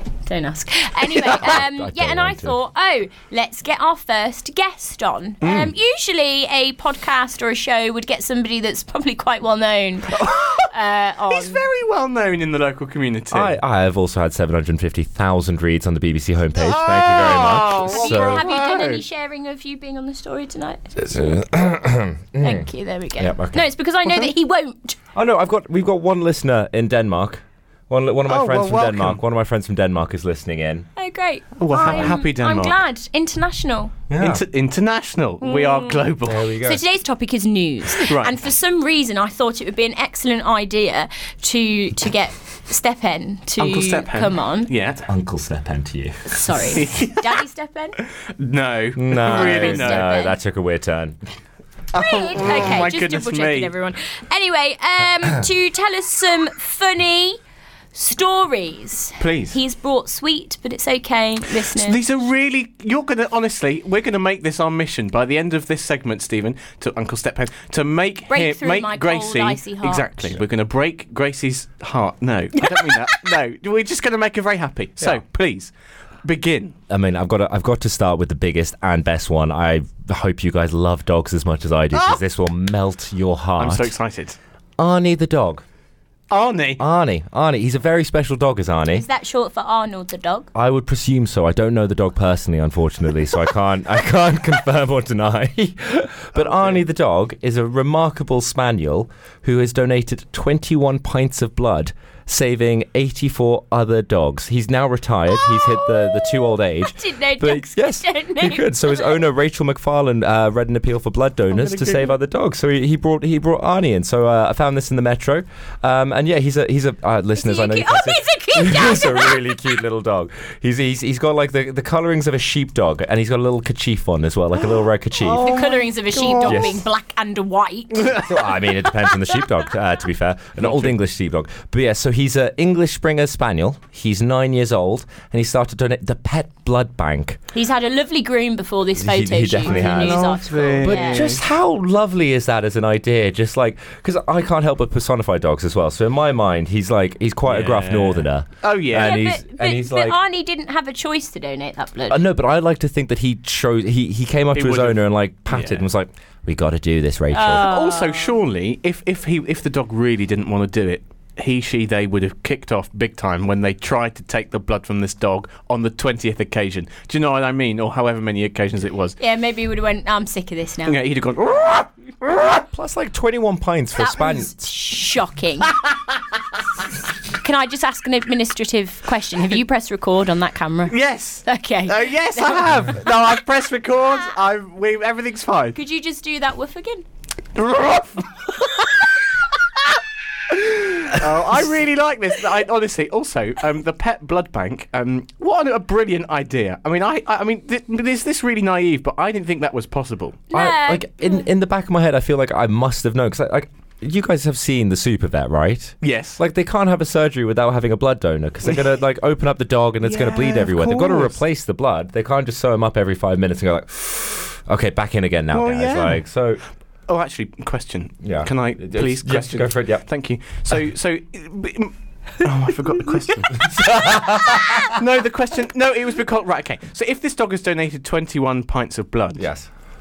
Don't ask. Anyway, um, don't yeah, and I want to. thought, oh, let's get our first guest on. Mm. Um, usually, a podcast or a show would get somebody that's probably quite well known. uh, on. He's very well known in the local community. I, I have also had 750,000 reads on the BBC homepage. Oh, have, Thank you you, very much. have you done Wow. any sharing of you being on the story tonight? So, Thank you. There we go. Mm. Yep, okay. No, it's because I know that he won't. oh no, I've got we've got one listener in Denmark. One, li- one of my Oh, friends well, from welcome. Denmark. One of my friends from Denmark is listening in. Oh, great. Oh, well, ha- I'm- happy Denmark. I'm glad. International. Inter- international. We Mm. are global. there we go. So today's topic is news, Right. and for some reason I thought it would be an excellent idea to to get Stepen to Uncle Stephen. come on. Yeah. Uncle Stephen to you. Sorry, Daddy Stepen. No. No, Really no. no. no, that took a weird turn. Weird. okay, Oh, my just goodness double checking me. everyone. Anyway, um, to tell us some funny stories. Please. He's brought sweet, but it's okay, listeners. These are really. You're gonna honestly. We're gonna make this our mission by the end of this segment, Stephen, to Uncle Stephen, to make Break him, through make my cold, Gracie icy heart. exactly. We're gonna break Gracie's heart. No, I don't mean that. No, we're just gonna make her very happy. So Yeah. please, begin. I mean, I've got to, I've got to start with the biggest and best one. I hope you guys love dogs as much as I do because this will melt your heart. Ah! I'm so excited. Arnie the dog. Arnie. Arnie, Arnie. He's a very special dog, is Arnie. Is that short for Arnold the dog? I would presume so. I don't know the dog personally, unfortunately, so I can't I can't confirm or deny. but Oh, Arnie the dog is a remarkable spaniel who has donated 21 pints of blood, saving 84 other dogs. He's now retired. He's hit the the too old age. Didn't know But dogs yes, could he donate could. So his owner Rachel McFarlane uh, read an appeal for blood donors to save other dogs. So he, he brought he brought Arnie in. So uh, I found this in the metro, um, and yeah, he's a he's a uh, listeners. he a I know. cute- oh, he's a cute you guys are- dog! he's a really cute little dog. He's he's he's got like the the colorings of a sheepdog, and he's got a little kerchief on as well, like a little red kerchief. The colourings of a sheepdog Oh Yes. being black and white. Well, I mean, it depends on the sheepdog, uh, to be fair. An old English sheepdog. But yeah, so he's an English Springer Spaniel. He's nine years old, and he started doing it the Pet Blood Bank. He's had a lovely groom before this He- photo he shoot. definitely for the has. news article. But Yeah. just how lovely is that as an idea? Just like, because I can't help but personify dogs as well. So in my mind, he's like, he's quite a gruff Yeah. northerner. Oh, yeah. And Yeah, he's, but, and but- he's but like, Arnie didn't have a choice to donate that blood. Uh, no, but I like to think that he chose. He he came up He to his would've- owner and like patted Yeah. and was like, "We got to do this, Rachel." Oh. also, surely, if if he if the dog really didn't want to do it, he, she, they would have kicked off big time when they tried to take the blood from this dog on the twentieth occasion. Do you know what I mean? Or however many occasions it was. yeah, maybe he would have went. I'm sick of this now. Yeah, he'd have gone. "Rah!" Plus, like twenty-one pints for that Spaniel. was shocking. Can I just ask an administrative question? Have you pressed record on that camera? Yes. Okay. Oh yes, I have. No, I've pressed record. I we everything's fine. Could you just do that woof again? oh, I really like this. I, honestly, also um, the pet blood bank. Um, what a brilliant idea! I mean, I, I I mean, th- is this really naive? But I didn't think that was possible. I, No. like in in the back of my head, I feel like I must have known because like you guys have seen the super vet, right? Yes, Like they can't have a surgery without having a blood donor because they're gonna like open up the dog and it's gonna Yeah, bleed of everywhere. They've got to course. replace the blood. They can't just sew him up every five minutes and go like, okay, back in again now, Well, guys. yeah. Like so, Oh, actually, question. Yeah. Can I It's- please yes, question? go for it, yeah. Thank you. Uh. So, so. but, mm, oh, I forgot the question. no, the question. No, it was because right. Okay. So, if this dog has donated twenty-one pints of blood, Yes.